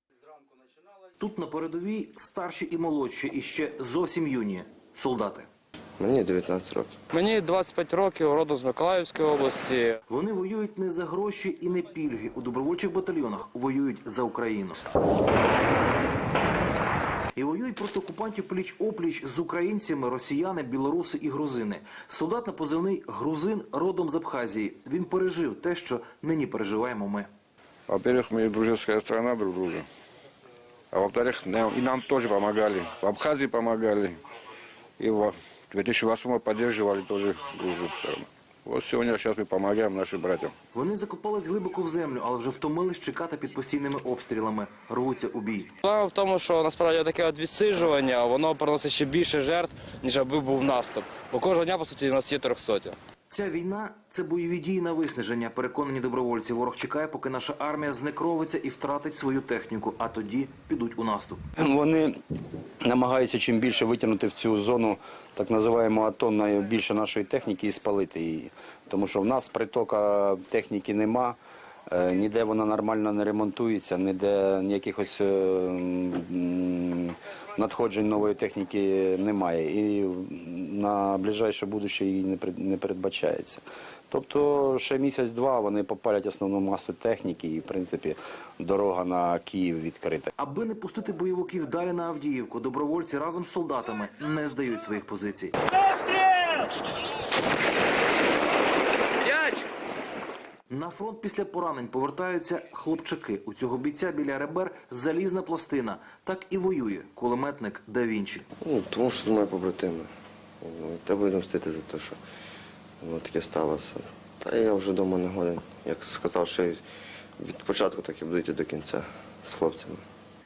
Тут на передовій старші і молодші, і ще зовсім юні солдати. Мені 19 років. Мені 25 років, родом з Миколаївської області. Вони воюють не за гроші і не пільги. У добровольчих батальйонах воюють за Україну. І воюють проти окупантів пліч-опліч з українцями, росіяни, білоруси і грузини. Солдат на позивний грузин родом з Абхазії. Він пережив те, що нині переживаємо ми. Во-первых, мы дружеская страна друг друга. А во-вторых, нам- и нам тоже помогали. В Абхазии помогали. И в 2008 поддерживали тоже другую страну. Вот сегодня сейчас мы помогаем нашим братьям. Вони закопались глибоко в землю, але вже втомились чекати під постійними обстрілами. Рвуться у бій. Проблема в тому, що насправді таке от відсиджування, воно приносить ще більше жертв, ніж аби був наступ. Бо кожного дня, по суті, у нас є трьохсоті. Ця війна це бойові дії на виснаження. Переконані добровольці. Ворог чекає, поки наша армія знекровиться і втратить свою техніку, а тоді підуть у наступ. Вони намагаються чим більше витягнути в цю зону так називаємо АТО найбільше нашої техніки і спалити її. Тому що в нас притока техніки нема, е, ніде вона нормально не ремонтується, ніде ніякихось е, надходжень нової техніки немає. І на ближайше будуще її не передбачається. Тобто ще місяць-два вони попалять основну масу техніки і, в принципі, дорога на Київ відкрита. Аби не пустити бойовиків далі на Авдіївку, добровольці разом з солдатами не здають своїх позицій. На фронт після поранень повертаються хлопчаки. У цього бійця біля ребер залізна пластина. Так і воює кулеметник да Вінчі. Ну, тому що мої побратими. Ну, будемо мстити за те, що воно таке сталося. Та я вже вдома не годен. Як сказав, що від початку так і буду йти до кінця з хлопцями.